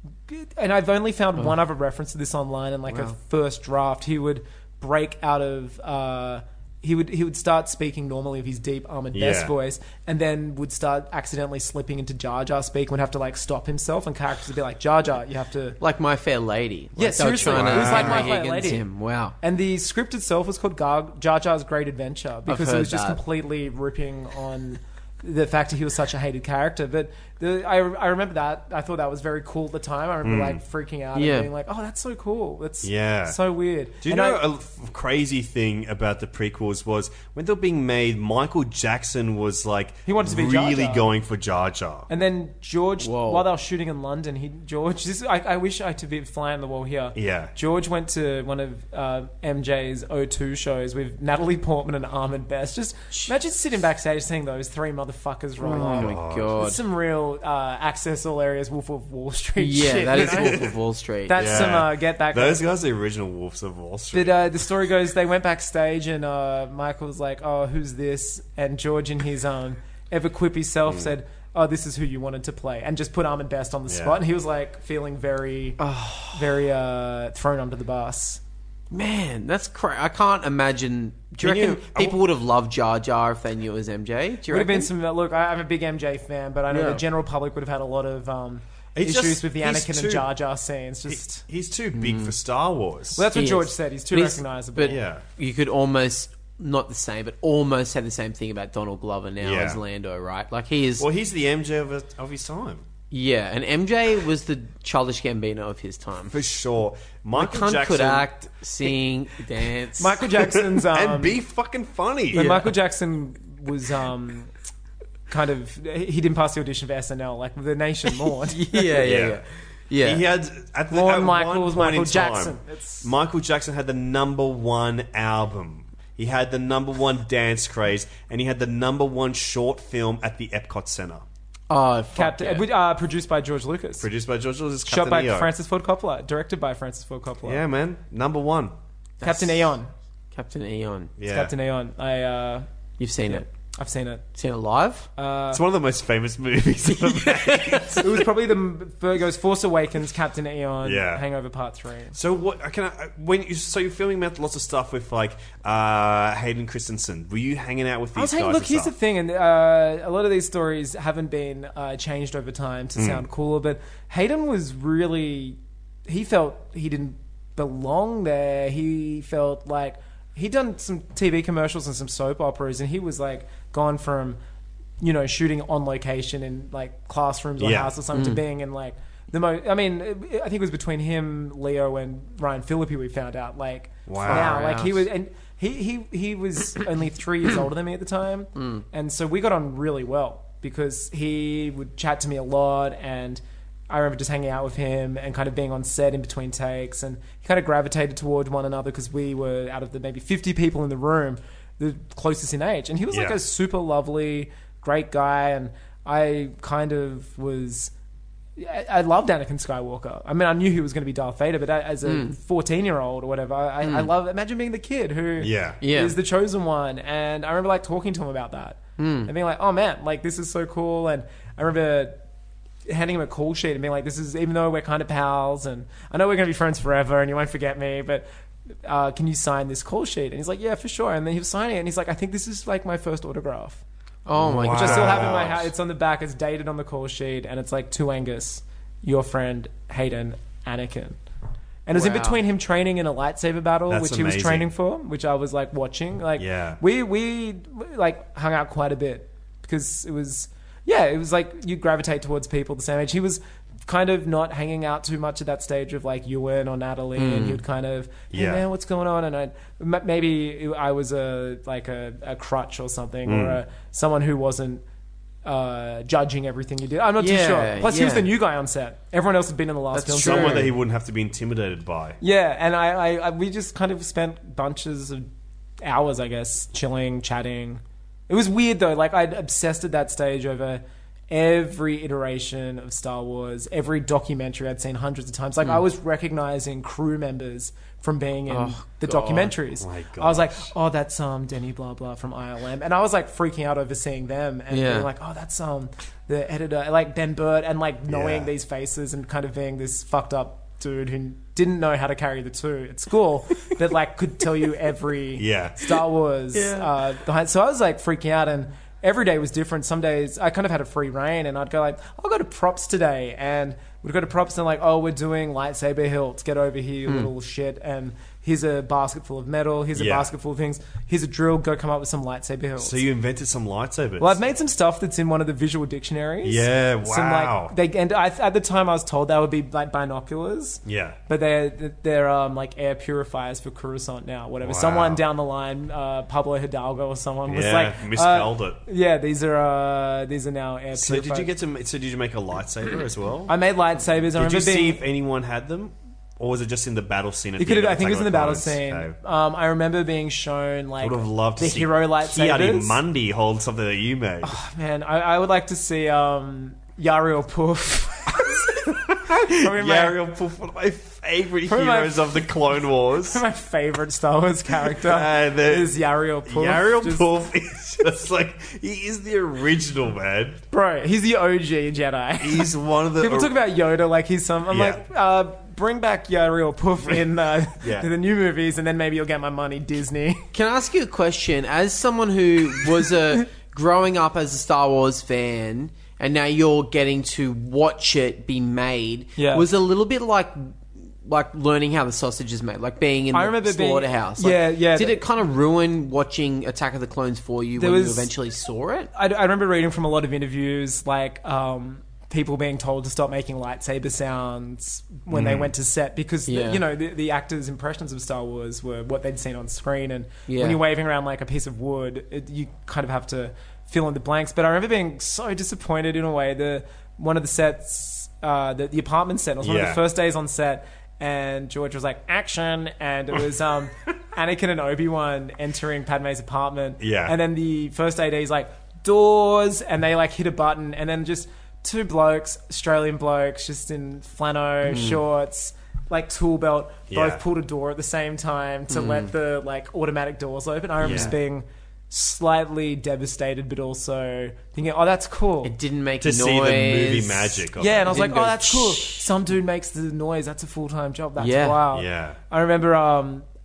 and I've only Oh. found one other reference to this online in like a first draft he would break out of uh, he would he would start speaking normally of his deep armored best Yeah. voice voice, and then would start accidentally slipping into Jar Jar speak and would have to like stop himself and characters would be like Jar Jar you have to Like My Fair Lady. Like Yeah, they were seriously. trying to It was like Henry My Fair Higgins Lady. Him. Wow. and the script itself was called Gar- Jar Jar's Great Adventure because it heard was just that. completely ripping on the fact that he was such a hated character but the, I, I remember that I thought that was very cool at the time I remember like freaking out Yeah. and being like oh that's so cool that's Hmm. Yeah. so weird Do you And know I- a f- crazy thing about the prequels was when they were being made, Michael Jackson was like He wanted to be Jar really Jar. going for Jar Jar. And then George, Whoa. while they were shooting in London, he George. This I, I wish I could be flying on the wall here. Yeah. George went to one of uh, MJ's O2 shows with Natalie Portman and Armand Best. Just imagine sitting backstage seeing those three motherfuckers roll Oh up. my That's god. Some real uh, access all areas Wolf of Wall Street. Yeah, shit, that you is know? Wolf of Wall Street. That's Yeah. some uh, get back. Those guys are the original Wolves of Wall Street. But uh, the story goes they went backstage and uh, Michael was like, "Oh, who's this?" And George, in his um, ever quippy self, said, "Oh, this is who you wanted to play," and just put Armin Best on the Yeah. spot. And he was like feeling very, very uh, thrown under the bus. Man, that's crazy. I can't imagine. Do you Can you- reckon people would have loved Jar Jar if they knew it was MJ? Do you Would have reckon? been some. uh, Look, I- I'm a big MJ fan, but I know Yeah. the general public would have had a lot of um, He's issues just- with the he's Anakin too- and Jar Jar scenes. He- Just he's too big for Star Wars. Hmm. well, that's what He George is. said. He's too But recognizable. But Yeah. you could almost not the same, but almost say the same thing about Donald Glover now Yeah. as Lando, right? Like he is. well, he's the MJ of, his- of his time yeah, and MJ was the childish Gambino of his time. for sure. Michael Cunt Jackson could act, sing, dance. Michael Jackson's um, and be fucking funny. But Michael Jackson was um, kind of he didn't pass the audition for SNL. Like the nation mourned. yeah, Yeah. yeah, yeah. Yeah. He had at the, Lorne at one Michaels, point Michael in time, Jackson. Michael Jackson had the number one album. He had the number one dance craze, and he had the number one short film at the Epcot Center. Oh, Captain, yeah. with- uh, produced by George Lucas. Produced by George Lucas, Shot Captain by EO. Francis Ford Coppola. Directed by Francis Ford Coppola. Yeah, man, number one. Captain Aeon. Captain Eon. Yeah, It's Captain Aeon. I, uh, You've seen it. I've seen it. Seen it live? it's one of the most famous movies. ever made. it was probably the Virgo's Force Awakens, Captain Aeon, Yeah. Hangover Part 3. So what I can I, when you so you're filming about lots of stuff with like uh, Hayden Christensen. Were you hanging out with these I was guys? saying, look, and here's the stuff? thing, and uh, a lot of these stories haven't been uh, changed over time Mm. to sound cooler, but Hayden was really, he felt he didn't belong there. He felt like he'd done some TV commercials and some soap operas, and he was like gone from, you know, shooting on location in like classrooms or Yeah. house or something Mm. to being in like the most. I mean, it- I think it was between him, Leo, and Ryan Philippi we found out like Wow. now, like out. he was and he he he was only three years older than me at the time, Mm. and so we got on really well because he would chat to me a lot, and I remember just hanging out with him and kind of being on set in between takes, and he kind of gravitated toward one another because we were out of the maybe fifty people in the room, the closest in age, and he was like Yeah. a super lovely, great guy, and I kind of was. I I loved Anakin Skywalker. I mean, I knew he was going to be Darth Vader, but I- as a fourteen-year-old or whatever, I, I love. Imagine being the kid who Yeah. Yeah. is the chosen one, and I remember like talking to him about that and being like, "Oh man, like this is so cool." And I remember handing him a call sheet and being like, "This is even though we're kind of pals, and I know we're going to be friends forever, and you won't forget me, but." Uh, can you sign this call sheet? And he's like, yeah, for sure. And then he was signing it, and he's like, I think this is like my first autograph. Oh my Which I god. still have in my house. It's on the back. It's dated on the call sheet, and it's like to Angus, your friend Hayden Anakin. And it was in Wow. between him training in a lightsaber battle, That's which he was amazing. training for, which I was like watching. Like Yeah. we we like hung out quite a bit because it was yeah, it was like you gravitate towards people the same age. He was kind of not hanging out too much at that stage of like Ewan or Natalie, Mm. and you'd kind of hey, Yeah. man, what's going on? And I m- maybe I was a like a, a crutch or something, Mm. or a, someone who wasn't uh, judging everything you did. I'm not Yeah, too sure. Plus, he was yeah. the new guy on set. Everyone else had been in the last That's film. true. Someone that he wouldn't have to be intimidated by. Yeah, and I, I, I we just kind of spent bunches of hours, I guess, chilling, chatting. It was weird though. Like I'd obsessed at that stage over every iteration of Star Wars, every documentary I'd seen hundreds of times. Like I was recognizing crew members from being in the documentaries. My I was like, oh, that's um Denny blah blah from ILM, and I was like freaking out over seeing them and Yeah. being like, oh, that's um the editor, like Ben Burt, and like knowing Yeah. these these faces and kind of being this fucked up dude who didn't know how to carry the two at school, but like could tell you every Yeah. Star Wars uh, behind. So I was like freaking out, and every day was different. Some days I kind of had a free reign, and I'd go like, "I'll go to props today," and we'd go to props and like, "Oh, we're doing lightsaber hilts. Get over here, you little shit!" And here's a basket full of metal. Here's a Hmm. Yeah. basket full of things. Here's a drill. Go come up with some lightsaber hilts. So you invented some lightsabers. Well, I've made some stuff that's in one of the visual dictionaries. Yeah, Some, wow. like, they, and I, at the time, I was told they would be like binoculars. Yeah. But they're they're um, like air purifiers for Coruscant now. Whatever. Wow. Someone down the line, uh, Pablo Hidalgo or someone was Yeah, like misspelled uh, it. Yeah, these are uh, these are now air so purifiers. did you get to? So did you make a lightsaber as well? I made lightsabers. I did remember you see being, if anyone had them, or was it just in the battle scene? At the It could have, end of I think it was in the Attack battle of scene. Clones? Okay. Um, I remember being shown like I would have loved to the see hero Kiari lightsabers. Oh, Mundi hold something that you made. Man, I, I would like to see um, Yariel Poof. Probably my- Yariel Puff, one of my favorite Probably my- heroes of the Clone Wars. my favorite Star Wars character Uh, the- is Yariel Poof. Yariel Just- Puff is just like he is the original man. Bro, he's the OG Jedi. He's one of the People talk about Yoda like he's some. I'm Yeah. like, uh, bring back Yariel Poof in uh, Yeah. the new movies, and then maybe you'll get my money, Disney. Can I ask you a question? As someone who was a growing up as a Star Wars fan, and now you're getting to watch it be made, Yeah. was a little bit like like learning how the sausage is made, like being in I the remember being- slaughterhouse. Like, yeah, yeah. Did it kind of ruin watching Attack of the Clones for you There when you was- eventually saw it? I, I remember reading from a lot of interviews, like um, people being told to stop making lightsaber sounds when they went to set because Yeah. the, you know the, the actors' impressions of Star Wars were what they'd seen on screen, and Yeah. when you're waving around like a piece of wood, it, you kind of have to fill in the blanks. But I remember being so disappointed in a way. The one of the sets. uh, the, the apartment set. It was one of Yeah. the first days on set, and George was like, action! And it was um, Anakin and Obi Wan entering Padme's apartment. Yeah. And then the first AD is like, doors! And they like hit a button, and then just two blokes, Australian blokes, just in flannel Mm. shorts. Like tool belt, both Yeah. pulled a door at the same time to Mm. let the like automatic doors open. I remember Yeah. just being slightly devastated, but also thinking, "Oh, that's cool." It didn't make To see the movie noise. magic of yeah, it. and I was It like, didn't "Oh, go, that's cool." Some dude makes the noise. That's a full time job. That's Yeah. wild. Yeah. I remember um,